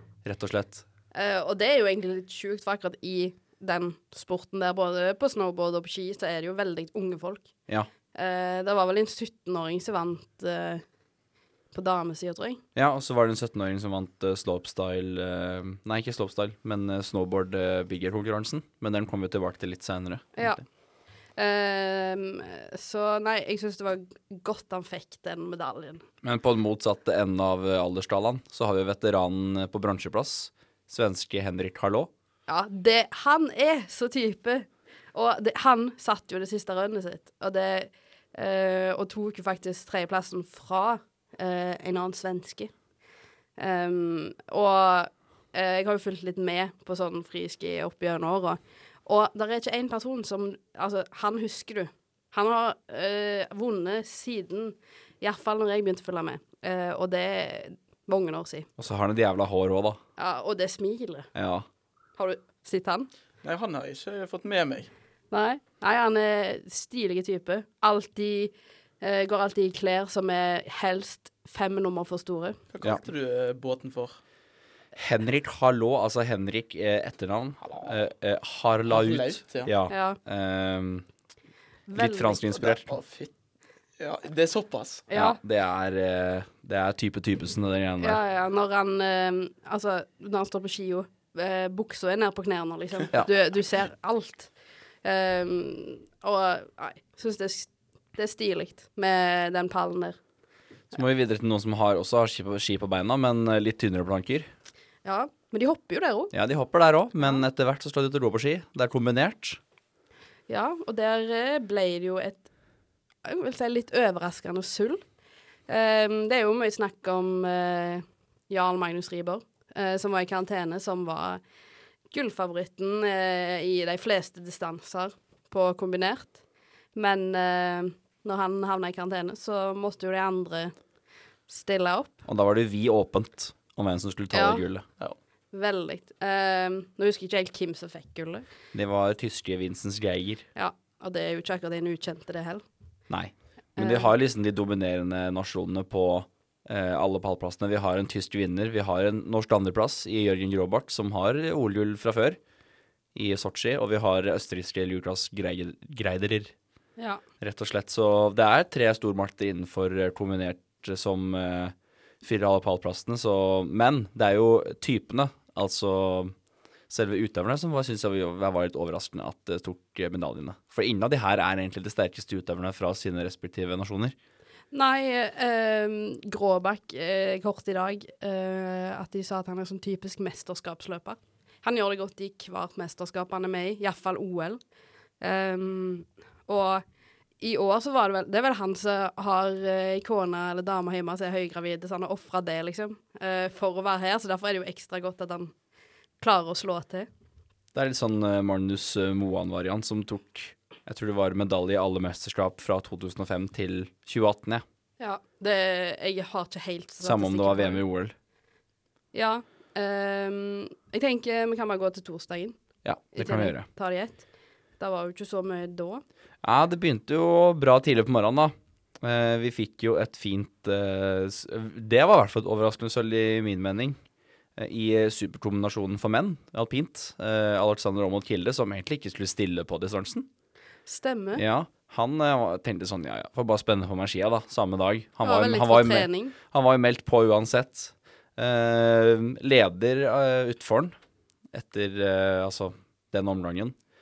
rett og slett. Uh, og det er jo egentlig litt sjukt, for akkurat i den sporten der, både på snowboard og på ski, så er det jo veldig unge folk. Ja. Uh, det var vel en 17-åring som vant eh, på damesida, tror jeg. Ja, og så var det en 17-åring som vant uh, slopestyle uh, Nei, ikke slopestyle, men uh, snowboard uh, big air-konkurransen. Men den kommer vi tilbake til litt seinere. Ja. Um, så nei, jeg syns det var godt han fikk den medaljen. Men på den motsatte enden av aldersskalaen så har vi veteranen på bransjeplass. Svenske Henrik Harlå. Ja, det Han er så type! Og det, han satt jo det siste rønnet sitt, og det uh, Og tok jo faktisk tredjeplassen fra eh, en annen svenske. Um, og uh, jeg har jo fulgt litt med på sånn friski opp gjennom åra. Og det er ikke én person som Altså, han husker du. Han har uh, vunnet siden Iallfall når jeg begynte å følge med. Eh, og det er mange år siden. Og så har han et jævla hår òg, da. Ja, og det smilet. Ja. Har du sett han? Nei, han har jeg ikke fått med meg. Nei. Nei, han er stilige type. Alltid eh, Går alltid i klær som er helst fem nummer for store. Hva kalte du eh, båten for? Henrik Harlå, altså Henrik eh, etternavn. Eh, eh, Harlaut. Harlaut, ja. ja. Ja. Ehm, litt franskinspirert. Ja, det er såpass. Ja. Ja. det er Det er type typesen, det greiene Ja, der. ja. Når han eh, Altså, når han står på skia, eh, buksa er nede på knærne, liksom. Ja. Du, du ser alt. Um, og nei, syns det, er det er stilig med den pallen der. Så må vi videre til noen som har, også har ski på, ski på beina, men eh, litt tynnere planker. Ja, men de hopper jo der òg. Ja, de hopper der òg, men etter hvert så slår de og gå på ski. Det er kombinert. Ja, og der eh, ble det jo et jeg vil si litt overraskende sølv. Um, det er jo mye snakk om uh, Jarl Magnus Riiber, uh, som var i karantene, som var gullfavoritten uh, i de fleste distanser på kombinert. Men når han havna i karantene, så måtte jo de andre stille opp. Og da var det vi åpent om hvem som skulle ta Ja. det gullet. Veldig. Um, nå husker jeg ikke helt hvem som fikk gullet. Det var tyske Vincents Geiger. Ja, og det er jo ikke akkurat en ukjente, det heller. Nei. Men vi har liksom de dominerende nasjonene på eh, alle pallplassene. Vi har en tysk vinner. Vi har en norsk andreplass i Jørgen Gråbart, som har OL-gull fra før, i Sotsji. Og vi har østerrikske Lukas Greider- Greiderer, Ja. rett og slett. Så det er tre stormakter innenfor eh, kombinert eh, som uh, fyller alle pallplassene. Så Men det er jo typene, altså selve utøverne, som syns jeg var litt overraskende at det tok eh, medaljene. For ingen av de her er egentlig de sterkeste utøverne fra sine respektive nasjoner. Nei, eh, Gråbakk eh, kort i dag eh, at de sa at han er som typisk mesterskapsløper. Han gjør det godt i hvert mesterskap han er med i, iallfall OL. Um, og i år så var det vel Det er vel han som har ei kone eller dame hjemme som er høygravid, så han har ofra det, liksom, uh, for å være her. Så derfor er det jo ekstra godt at han klarer å slå til. Det er litt sånn uh, Magnus Moan-variant som tok Jeg tror det var medalje i alle mesterskap fra 2005 til 2018, ja. Ja. Det, jeg har ikke helt Samme om det var VM i OL. Ja. Um, jeg tenker vi kan bare gå til torsdagen. Ja, det kan vi gjøre. Ta det i ett. Det var jo ikke så mye da. Ja, det begynte jo bra tidlig på morgenen, da. Eh, vi fikk jo et fint eh, Det var i hvert fall et overraskende sølv, i min mening. Eh, I superkombinasjonen for menn, alpint. Eh, Alexander Aamodt Kilde, som egentlig ikke skulle stille på distansen. Stemmer. Ja, han eh, tenkte sånn ja ja, får bare spenne på meg skia, da, samme dag. Han var han var, jo mel- trening. han var jo meldt på uansett. Eh, leder uh, utfor han etter altså den omgangen.